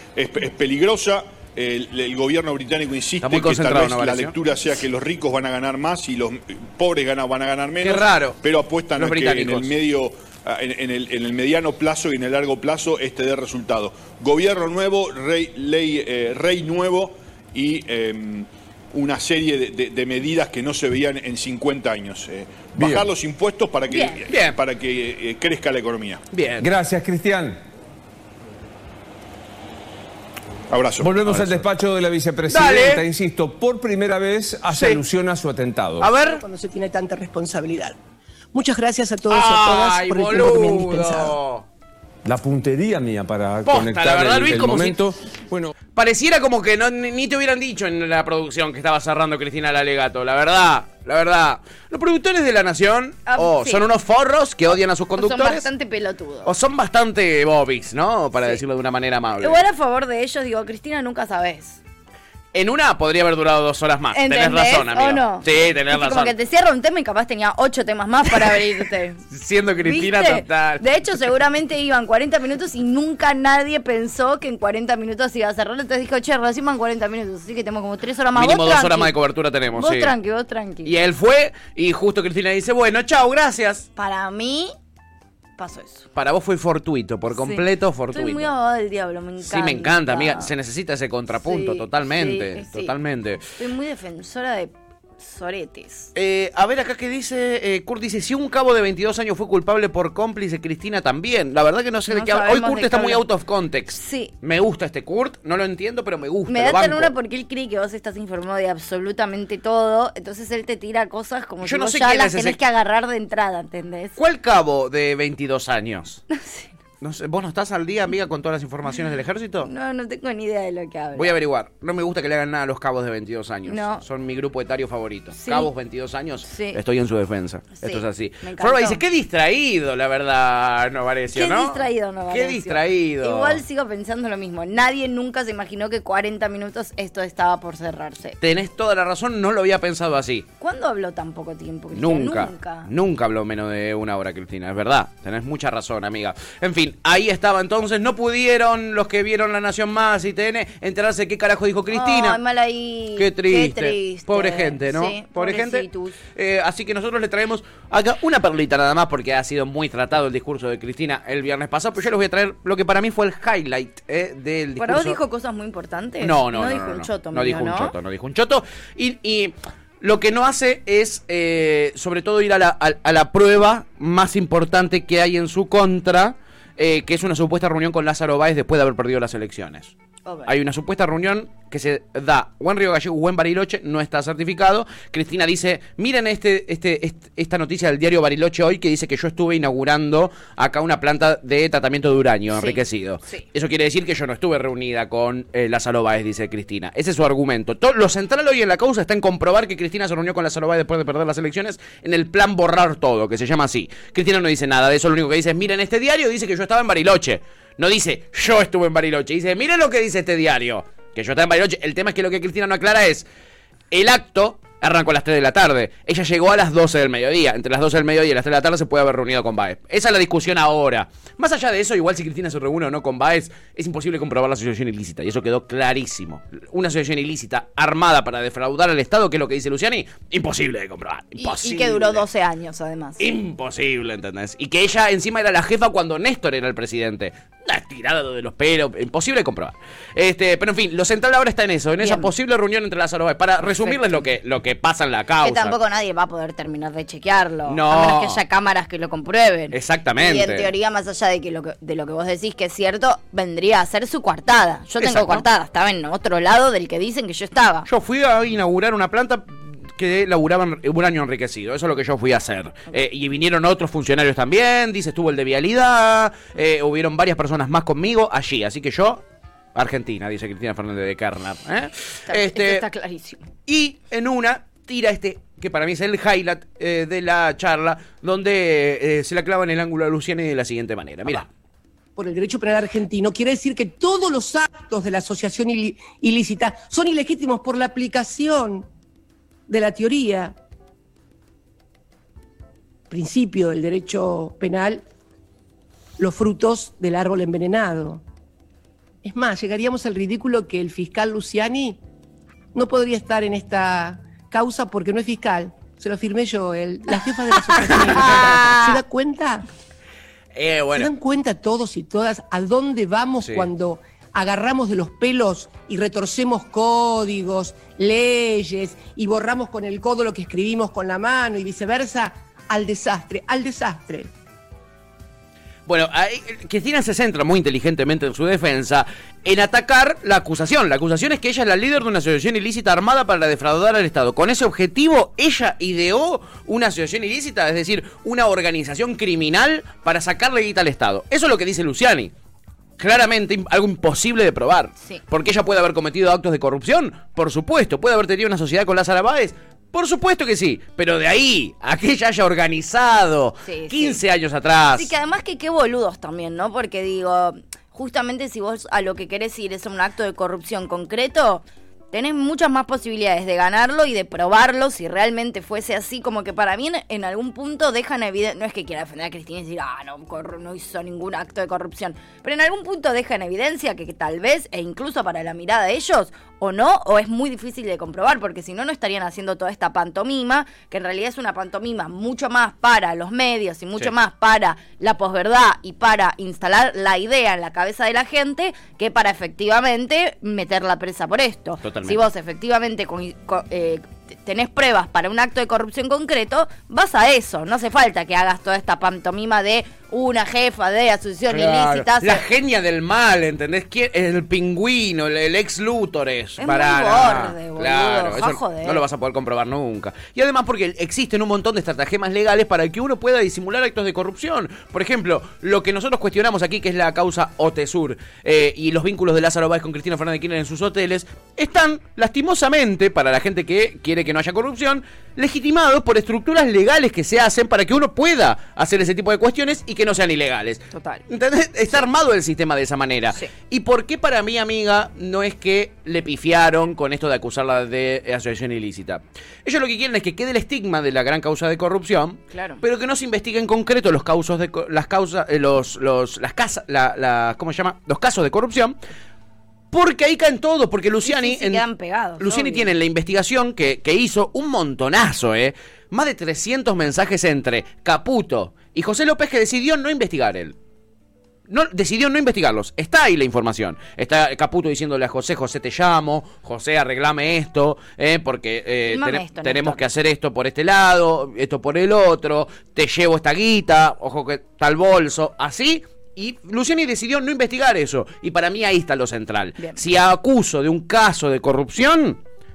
es, es peligrosa. El, el gobierno británico insiste Está muy que tal concentrado, vez la Novares, ¿no? lectura sea que los ricos van a ganar más y los eh, pobres ganan- van a ganar menos. Qué raro. Pero apuestan Los a que en el británicos. medio, ah, en, en el, en el mediano plazo y en el largo plazo este dé resultado. Gobierno nuevo, rey, ley, eh, rey nuevo y em, una serie de, de- de medidas que no se veían en 50 años. eh. Bien. Bajar los impuestos para que, eh, Bien. Bien. Para que eh, crezca la economía. Bien. Gracias, Cristian. Abrazo. Volvemos al despacho de la vicepresidenta. Dale. Insisto, por primera vez hace Sí. alusión a su atentado. A ver. cuando se tiene tanta responsabilidad. Muchas gracias a todos y a todas ¡Ay, por el tiempo que me han dispensado. boludo! La puntería mía para Posta, conectar la verdad, el, Luis, el como si- momento. Bueno, Pareciera como que no, ni ni te hubieran dicho en la producción que estaba cerrando Cristina el alegato. La verdad, la verdad. Los productores de La Nación Ah, o sí. son unos forros que odian a sus Son conductores bastante pelotudos. o son bastante bobbies, ¿no? Para Sí. decirlo de una manera amable. Igual a favor de ellos, digo, Cristina nunca sabes. En una podría haber durado dos horas más. Ah, Tenés ¿Entendés razón, amigo. ¿O no? Sí, tenés Es razón. Como que te cierra un tema y capaz tenía ocho temas más para abrirte. Siendo Cristina ¿Viste? total. De hecho, seguramente iban 40 minutos y nunca nadie pensó que en 40 minutos iba a cerrar. Entonces dijo, che, recién van 40 minutos, así que tenemos como 3 horas más. Mínimo Vos dos tranqui. horas más de cobertura tenemos, Vos sí. tranqui, vos tranqui. Y él fue y justo Cristina dice, bueno, chao, gracias. Para mí, pasó eso. Para vos fue fortuito, por completo Sí. fortuito. Estoy muy abogado del diablo, me encanta. Sí, me encanta, amiga. Se necesita ese contrapunto, Sí, totalmente. sí, sí. Totalmente. Estoy muy defensora de soretes. Eh, a ver, acá que dice eh, Kurt, dice, si un cabo de 22 años fue culpable por cómplice, Cristina también. La verdad que no sé de No qué habla. Hoy sabemos Kurt de está qué muy habla. out of context. Sí. Me gusta este Kurt, no lo entiendo, pero me gusta. Me lo da banco. ternura porque él cree que vos estás informado de absolutamente todo, entonces él te tira cosas como Yo si no vos sé ya quién las es ese- tenés que agarrar de entrada, ¿entendés? ¿Cuál cabo de 22 años? No sé, ¿Vos no estás al día, amiga, con todas las informaciones del ejército? No, no tengo ni idea de lo que hablo. Voy a averiguar. No me gusta que le hagan nada a los cabos de 22 años. No. Son mi grupo etario favorito. Sí. Cabos 22 años. Sí. Estoy en su defensa. Sí, Esto es así. me encantó. Forba dice, qué distraído, la verdad, Novarecio, Qué ¿no? distraído, no Qué distraído. Igual sigo pensando lo mismo. Nadie nunca se imaginó que 40 minutos esto estaba por cerrarse. Tenés toda la razón, no lo había pensado así. ¿Cuándo habló tan poco tiempo, Cristian? Nunca, nunca, Nunca. habló menos de una hora, Cristina, es verdad, tenés mucha razón, amiga. En fin, ahí estaba entonces, no pudieron los que vieron La Nación Más y TN enterarse qué carajo dijo Cristina. Ay, mal ahí. Qué triste. Qué triste. Pobre gente, ¿no? Sí, Pobre gente. pobrecitos. Eh, así que nosotros le traemos acá una perlita nada más porque ha sido muy tratado el discurso de Cristina el viernes pasado, pero yo les voy a traer lo que para mí fue el highlight eh, del discurso. ¿Para vos dijo cosas muy importantes? No, no, no. dijo no, un no. choto, No amigo, dijo un choto, no dijo un choto. Y, y lo que no hace es, eh, sobre todo, ir a la, a- a la prueba más importante que hay en su contra, eh, que es una supuesta reunión con Lázaro Báez después de haber perdido las elecciones. Ok. Hay una supuesta reunión que se da o en Río Gallego o en Bariloche, no está certificado. Cristina dice, miren este, este, est- esta noticia del diario Bariloche hoy que dice que yo estuve inaugurando acá una planta de tratamiento de uranio Sí, enriquecido. sí. Eso quiere decir que yo no estuve reunida con eh, Lázaro Báez, dice Cristina. Ese es su argumento. To- lo central hoy en la causa está en comprobar que Cristina se reunió con Lázaro Báez después de perder las elecciones en el plan borrar todo, que se llama así. Cristina no dice nada de eso, lo único que dice es, miren este diario, dice que yo estaba en Bariloche. No dice, yo estuve en Bariloche. Dice, miren lo que dice este diario, que yo estaba en Bariloche. El tema es que lo que Cristina no aclara es, el acto arrancó a las 3 de la tarde. Ella llegó a las 12 del mediodía. Entre las 12 del mediodía y las 3 de la tarde se puede haber reunido con Baez. Esa es la discusión ahora. Más allá de eso, igual si Cristina se reúne o no con Baez, es imposible comprobar la asociación ilícita. Y eso quedó clarísimo. Una asociación ilícita armada para defraudar al Estado, que es lo que dice Luciani, imposible de comprobar. Y, Imposible. y que duró 12 años, además. Imposible, ¿entendés? Y que ella encima era la jefa cuando Néstor era el presidente. Una tirada de los pelos, imposible comprobar. Este, pero en fin, lo central ahora está en eso, en esa Bien. posible reunión entre Lázaro Báez. Para resumirles lo que, lo que pasa en la causa. Que tampoco nadie va a poder terminar de chequearlo. No. A menos que haya cámaras que lo comprueben. Exactamente. Y en teoría, más allá de, que lo que, de lo que vos decís que es cierto, vendría a ser su coartada. Yo tengo Exacto. coartada, estaba en otro lado del que dicen que yo estaba. Yo fui a inaugurar una planta que laburaban uranio enriquecido. Eso es lo que yo fui a hacer. Eh, y vinieron otros funcionarios también. Dice, estuvo el de vialidad. eh, hubieron varias personas más conmigo allí. Así que yo, Argentina, dice Cristina Fernández de Kerner. ¿eh? Está- Este, esto está clarísimo. Y en una tira este, que para mí es el highlight eh, de la charla, donde eh, se la clava en el ángulo a Luciani de la siguiente manera. Mira. por el derecho penal argentino quiere decir que todos los actos de la asociación ili- ilícita son ilegítimos por la aplicación de la teoría, principio del derecho penal, los frutos del árbol envenenado. Es más, llegaríamos al ridículo que el fiscal Luciani no podría estar en esta causa porque no es fiscal. Se lo firmé yo, el, la jefa de la asociación. ilícita. ¿Se da cuenta? Eh, ¿Se dan cuenta todos y todas a dónde vamos Sí. cuando agarramos de los pelos y retorcemos códigos, leyes y borramos con el codo lo que escribimos con la mano y viceversa? Al desastre, al desastre. Bueno, ahí, eh, Cristina se centra muy inteligentemente en su defensa en atacar la acusación. La acusación es que ella es la líder de una asociación ilícita armada para defraudar al Estado. Con ese objetivo, ella ideó una asociación ilícita, es decir, una organización criminal para sacarle guita al Estado. Eso es lo que dice Luciani. Claramente im- algo imposible de probar. Sí. Porque ella puede haber cometido actos de corrupción, por supuesto. Puede haber tenido una sociedad con Lázaro Báez, por supuesto que sí. Pero de ahí a que ella haya organizado Sí, sí. 15 años atrás. Así que además que qué boludos también, ¿no? Porque digo, justamente si vos a lo que querés ir es un acto de corrupción concreto, tenés muchas más posibilidades de ganarlo y de probarlo si realmente fuese así. Como que para mí en, en algún punto dejan evidencia, no es que quiera defender a Cristina y decir, ah, no, corru- no hizo ningún acto de corrupción, pero en algún punto deja en evidencia que, que tal vez, e incluso para la mirada de ellos, o no, o es muy difícil de comprobar, porque si no, no estarían haciendo toda esta pantomima, que en realidad es una pantomima mucho más para los medios y mucho Sí. más para la posverdad y para instalar la idea en la cabeza de la gente que para efectivamente meter la presa por esto. Totalmente. Si vos efectivamente co- co- eh, te- tenés pruebas para un acto de corrupción concreto, vas a eso. No hace falta que hagas toda esta pantomima de una jefa de asociación Claro. ilícita. La hace- genia del mal, ¿entendés? ¿Quién? El pingüino, el, el ex Luthor es. muy Pará, borde, nah. boludo, eh. Claro, ja, eso joder. no lo vas a poder comprobar nunca. Y además porque existen un montón de estratagemas legales para que uno pueda disimular actos de corrupción. Por ejemplo, lo que nosotros cuestionamos aquí, que es la causa OTESUR eh, y los vínculos de Lázaro Báez con Cristina Fernández de Kirchner en sus hoteles, están, lastimosamente, para la gente que quiere que no haya corrupción, legitimados por estructuras legales que se hacen para que uno pueda hacer ese tipo de cuestiones y que no sean ilegales. Total. ¿Entendés? Está armado el sistema de esa manera. Sí. ¿Y por qué para mí, amiga, no es que le pifiaron con esto de acusarla de asociación ilícita? Ellos lo que quieren es que quede el estigma de la gran causa de corrupción, Claro. pero que no se investigue en concreto los causos de co- las causas, eh, los, los, las casas, la, la- ¿cómo se llama? Los casos de corrupción. Porque ahí caen todos, porque Luciani. sí, se quedan pegados, Luciani obvio. tiene en la investigación que, que hizo un montonazo, ¿eh? Más de 300 mensajes entre Caputo y José López que decidió no investigar él. No, decidió no investigarlos. Está ahí la información. Está Caputo diciéndole a José, José te llamo, José arreglame esto, eh, porque eh, Filmame tene- esto, tenemos Néstor. que hacer esto por este lado, esto por el otro, te llevo esta guita, ojo que tal bolso, así. Y Luciani decidió no investigar eso. Y para mí ahí está lo central. Bien. Si acuso de un caso de corrupción,